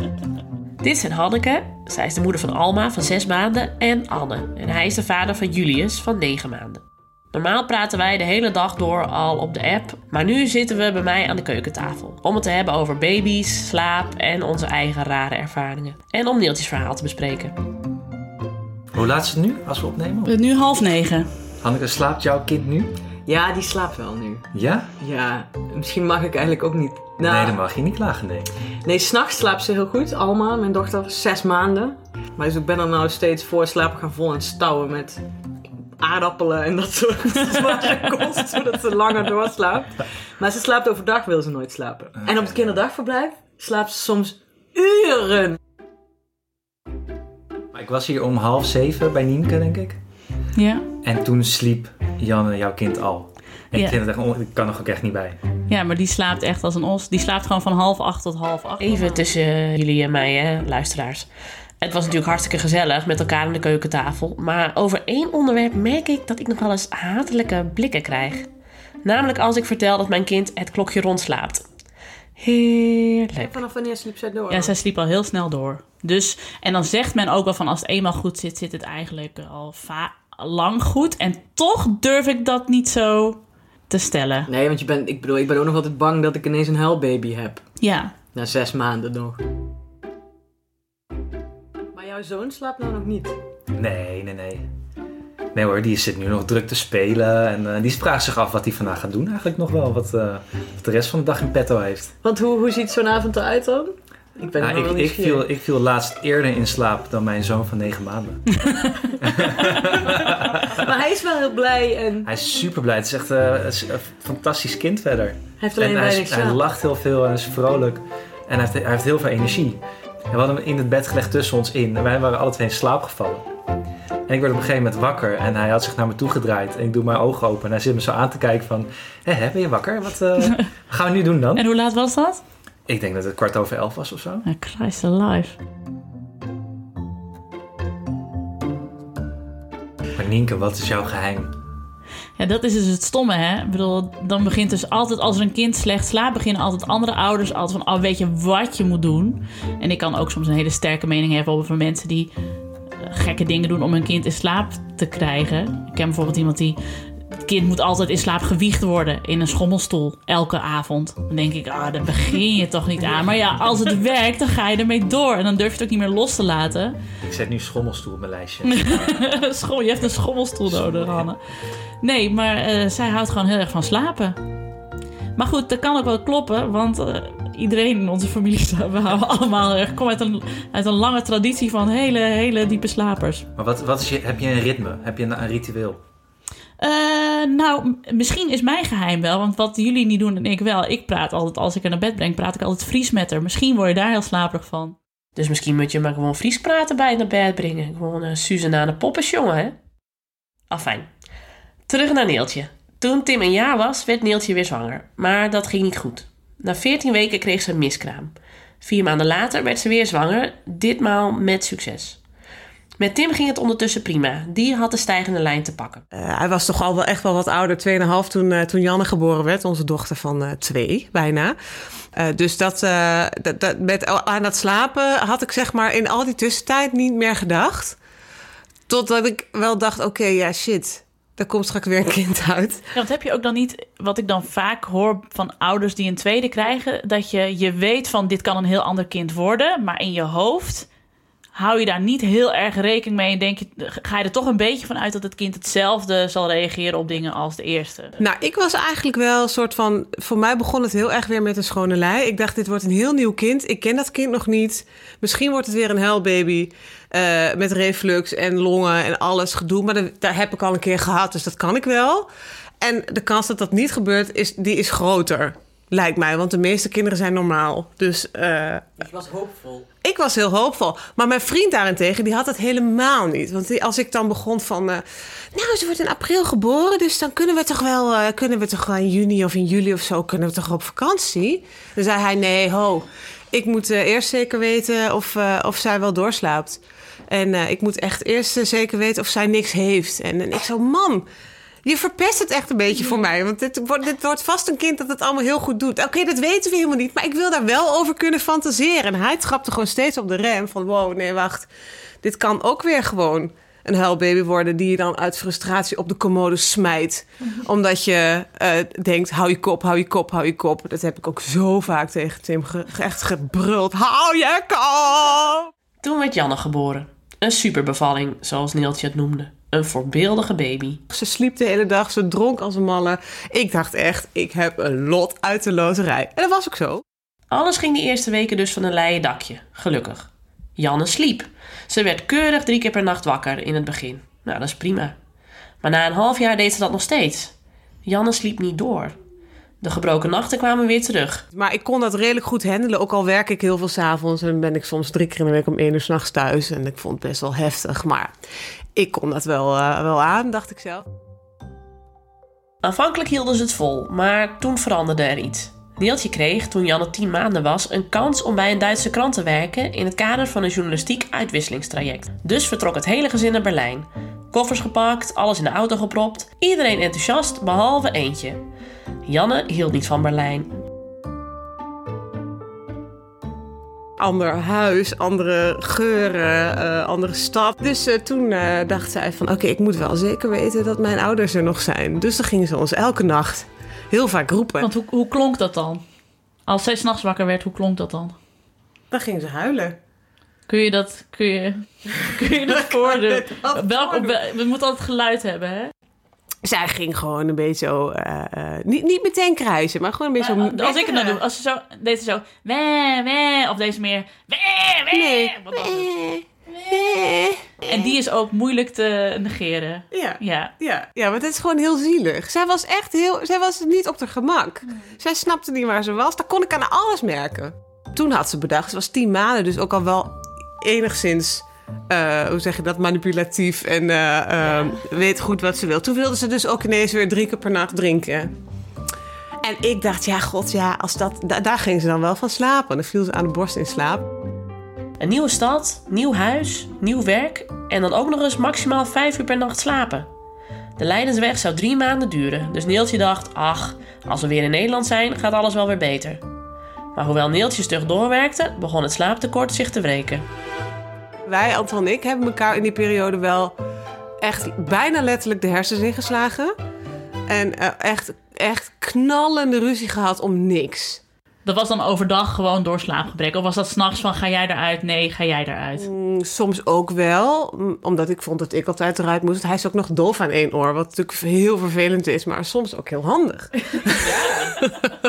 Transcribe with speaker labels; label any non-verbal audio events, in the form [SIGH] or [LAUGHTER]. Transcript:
Speaker 1: Dit zijn Hanneke, zij is de moeder van Alma van 6 maanden, en Anne. En hij is de vader van Julius van 9 maanden. Normaal praten wij de hele dag door al op de app, maar nu zitten we bij mij aan de keukentafel. Om het te hebben over baby's, slaap en onze eigen rare ervaringen. En om Neeltjes verhaal te bespreken.
Speaker 2: Hoe laat is het nu als we opnemen?
Speaker 3: Het nu half negen.
Speaker 2: Hanneke, slaapt jouw kind nu?
Speaker 4: Ja, die slaapt wel nu.
Speaker 2: Ja?
Speaker 4: Ja, misschien mag ik eigenlijk ook niet.
Speaker 2: Nou, nee, dan mag je niet klagen, nee.
Speaker 4: Nee, s'nachts slaapt ze heel goed. Alma, mijn dochter, zes maanden. Maar dus ik ben er nou steeds voor slapen gaan vol en stouwen met aardappelen en dat soort [LAUGHS] kost, zodat ze langer doorslaapt. Maar ze slaapt overdag, wil ze nooit slapen. En op het kinderdagverblijf slaapt ze soms uren.
Speaker 2: Ik was hier om half zeven bij Nienke, denk ik.
Speaker 3: Ja.
Speaker 2: En toen sliep Janne, jouw kind, al. En ik, vind het echt, ik kan er ook echt niet bij.
Speaker 3: Ja, maar die slaapt echt als een os. Die slaapt gewoon van half acht tot half acht.
Speaker 1: Even tussen jullie en mij, hè, luisteraars. Het was natuurlijk hartstikke gezellig met elkaar aan de keukentafel. Maar over één onderwerp merk ik dat ik nog wel eens hatelijke blikken krijg. Namelijk als ik vertel dat mijn kind het klokje rondslaapt. Heerlijk.
Speaker 4: vanaf wanneer sliep zij door?
Speaker 3: Ja, zij sliep al heel snel door. Dus, en dan zegt men ook wel van als het eenmaal goed zit, zit het eigenlijk al lang goed. En toch durf ik dat niet zo te stellen.
Speaker 4: Nee, want je bent, ik bedoel, ik ben ook nog altijd bang dat ik ineens een huilbaby heb.
Speaker 3: Ja.
Speaker 4: Na zes maanden nog. Maar jouw zoon slaapt nou nog niet?
Speaker 2: Nee, nee, nee. Nee hoor, die zit nu nog druk te spelen. En uh, die vraagt zich af wat hij vandaag gaat doen eigenlijk nog wel. Wat, uh, wat de rest van de dag in petto heeft.
Speaker 4: Want hoe, hoe ziet zo'n avond eruit dan?
Speaker 2: Ik, ben nou, ik, ik, viel, ik viel laatst eerder in slaap dan mijn zoon van negen maanden. [LAUGHS]
Speaker 4: maar hij is wel heel blij. En...
Speaker 2: Hij is super blij. Het is echt uh, een fantastisch kind verder. Hij
Speaker 4: heeft alleen
Speaker 2: en
Speaker 4: hij,
Speaker 2: hij lacht heel veel en is vrolijk. En hij heeft, hij heeft heel veel energie. En we hadden hem in het bed gelegd tussen ons in. En wij waren alle twee in slaap gevallen. En ik werd op een gegeven moment wakker en hij had zich naar me toe gedraaid. En ik doe mijn ogen open en hij zit me zo aan te kijken van... Hé, ben je wakker? Wat [LAUGHS] uh, gaan we nu doen dan?
Speaker 3: En hoe laat was dat?
Speaker 2: Ik denk dat het kwart over elf was of zo.
Speaker 3: Christ alive.
Speaker 2: Maar Nienke, wat is jouw geheim?
Speaker 3: Ja, dat is dus het stomme, hè? Ik bedoel, dan begint dus altijd, als er een kind slecht slaapt, beginnen altijd andere ouders altijd van, oh, weet je wat je moet doen? En ik kan ook soms een hele sterke mening hebben over mensen die eh, gekke dingen doen om hun kind in slaap te krijgen. Ik ken bijvoorbeeld iemand die kind moet altijd in slaap gewiegd worden in een schommelstoel elke avond. Dan denk ik, ah, daar begin je toch niet aan. Maar ja, als het werkt, dan ga je ermee door. En dan durf je het ook niet meer los te laten.
Speaker 2: Ik zet nu schommelstoel op mijn lijstje. [LAUGHS]
Speaker 3: je hebt een schommelstoel nodig, Hanne. Nee, maar uh, zij houdt gewoon heel erg van slapen. Maar goed, dat kan ook wel kloppen, want uh, iedereen in onze familie, [LAUGHS] we houden allemaal erg, kom uit een, uit een lange traditie van hele, hele diepe slapers.
Speaker 2: Maar wat, wat is je, heb je een ritme? Heb je een, een ritueel?
Speaker 3: Uh, nou, misschien is mijn geheim wel, want wat jullie niet doen en ik wel. Ik praat altijd, als ik haar naar bed breng, praat ik altijd Fries met haar. Misschien word je daar heel slaperig van.
Speaker 1: Dus misschien moet je maar gewoon Fries praten bij naar bed brengen. Gewoon een Suzanne Poppes, jongen, hè? Afijn. Terug naar Neeltje. Toen Tim een jaar was, werd Neeltje weer zwanger. Maar dat ging niet goed. Na 14 weken kreeg ze een miskraam. Vier maanden later werd ze weer zwanger, ditmaal met succes. Met Tim ging het ondertussen prima. Die had de stijgende lijn te pakken.
Speaker 5: Uh, hij was toch al wel echt wel wat ouder, 2,5 toen, uh, toen Janne geboren werd. Onze dochter van uh, twee, bijna. dus dat, dat, dat, met aan het slapen had ik zeg maar in al die tussentijd niet meer gedacht Totdat ik wel dacht, oké, ja, shit. Daar komt straks weer een kind uit.
Speaker 3: Ja, want heb je ook dan niet, wat ik dan vaak hoor van ouders die een tweede krijgen, dat je, je weet van dit kan een heel ander kind worden, maar in je hoofd hou je daar niet heel erg rekening mee en denk je, ga je er toch een beetje van uit dat het kind hetzelfde zal reageren op dingen als de eerste?
Speaker 5: Nou, ik was eigenlijk wel een soort van. Voor mij begon het heel erg weer met een schone lei. Ik dacht, dit wordt een heel nieuw kind. Ik ken dat kind nog niet. Misschien wordt het weer een huilbaby. eh, met reflux en longen en alles gedoe. Maar daar heb ik al een keer gehad, dus dat kan ik wel. En de kans dat dat niet gebeurt, is, die is groter. Lijkt mij, want de meeste kinderen zijn normaal. Dus eh,
Speaker 4: Ik was hoopvol.
Speaker 5: ik was heel hoopvol. Maar mijn vriend daarentegen, die had het helemaal niet. Want die- als ik dan begon van... eh, nou, ze wordt in april geboren, dus dan kunnen we toch wel... eh, kunnen we toch wel in juni of in juli of zo... kunnen we toch op vakantie? Dan zei hij, nee, ho. Ik moet eerst zeker weten of, of zij wel doorslaapt. En ik moet echt eerst zeker weten of zij niks heeft. En, en ik zo, man... Je verpest het echt een beetje voor mij. Want dit wordt, dit wordt vast een kind dat het allemaal heel goed doet. Oké, dat weten we helemaal niet. Maar ik wil daar wel over kunnen fantaseren. En hij trapte gewoon steeds op de rem. Van wow, nee, wacht. Dit kan ook weer gewoon een huilbaby worden... die je dan uit frustratie op de commode smijt. Omdat je eh, denkt, hou je kop, hou je kop, hou je kop. Dat heb ik ook zo vaak tegen Tim ge- echt gebruld. Hou je kop!
Speaker 1: Toen werd Janne geboren. Een superbevalling, zoals Neeltje het noemde. Een voorbeeldige baby.
Speaker 5: Ze sliep de hele dag, ze dronk als een malle. Ik dacht echt, ik heb een lot uit de loterij. En dat was ook zo.
Speaker 1: Alles ging die eerste weken dus van een leien dakje, gelukkig. Janne sliep. Ze werd keurig drie keer per nacht wakker in het begin. Nou, dat is prima. Maar na een half jaar deed ze dat nog steeds. Janne sliep niet door. De gebroken nachten kwamen weer terug.
Speaker 5: Maar ik kon dat redelijk goed handelen. Ook al werk ik heel veel s'avonds. En ben ik soms drie keer in de week om één uur s'nachts thuis. En ik vond het best wel heftig. Maar ik kon dat wel, eh, wel aan, dacht ik zelf.
Speaker 1: Aanvankelijk hielden ze het vol, maar toen veranderde er iets. Neeltje kreeg, toen Janne tien maanden was, een kans om bij een Duitse krant te werken in het kader van een journalistiek uitwisselingstraject. Dus vertrok het hele gezin naar Berlijn. Koffers gepakt, alles in de auto gepropt. Iedereen enthousiast, behalve eentje. Janne hield niet van Berlijn.
Speaker 5: Ander huis, andere geuren, eh, andere stad. Dus eh, toen eh, dacht zij van... oké, ik moet wel zeker weten dat mijn ouders er nog zijn. Dus dan gingen ze ons elke nacht heel vaak roepen.
Speaker 3: Want hoe, hoe klonk dat dan? Als zij s'nachts wakker werd, hoe klonk dat dan?
Speaker 5: Dan gingen ze huilen.
Speaker 3: Kun je dat, kun je, [LAUGHS] kun je dat voordoen? [LAUGHS] Welk, we moeten altijd geluid hebben, hè?
Speaker 5: Zij ging gewoon een beetje zo... eh, eh, niet, niet meteen krijsen, maar gewoon een beetje zo...
Speaker 3: Als ik het nou doe, als ze zo, deed ze zo, wee, wee, of deze meer, wee, wee.
Speaker 5: Nee.
Speaker 3: Wat was het? En die is ook moeilijk te negeren.
Speaker 5: Ja.
Speaker 3: Ja.
Speaker 5: Ja, ja, maar het is gewoon heel zielig. Zij was echt heel... Zij was niet op haar gemak. Zij snapte niet waar ze was. Dat kon ik aan alles merken. Toen had ze bedacht, ze was tien maanden, dus ook al wel enigszins... eh, hoe zeg je dat? Manipulatief en eh, eh, weet goed wat ze wil. Toen wilde ze dus ook ineens weer drie keer per nacht drinken. En ik dacht, ja, god, ja, als dat, da- daar ging ze dan wel van slapen. Dan viel ze aan de borst in slaap.
Speaker 1: Een nieuwe stad, nieuw huis, nieuw werk en dan ook nog eens maximaal vijf uur per nacht slapen. De Leidensweg zou drie maanden duren, dus Neeltje dacht: ach, als we weer in Nederland zijn, gaat alles wel weer beter. Maar hoewel Neeltje stug doorwerkte, begon het slaaptekort zich te wreken.
Speaker 5: Wij, Anton en ik, hebben elkaar in die periode wel echt bijna letterlijk de hersens ingeslagen. En eh, echt, echt knallende ruzie gehad om niks.
Speaker 3: Dat was dan overdag gewoon door slaapgebrek. Of was dat s'nachts van, ga jij eruit? Nee, ga jij eruit?
Speaker 5: Mm, Soms ook wel, mm, omdat ik vond dat ik altijd eruit moest. Hij is ook nog doof aan één oor, wat natuurlijk heel vervelend is, maar soms ook heel handig.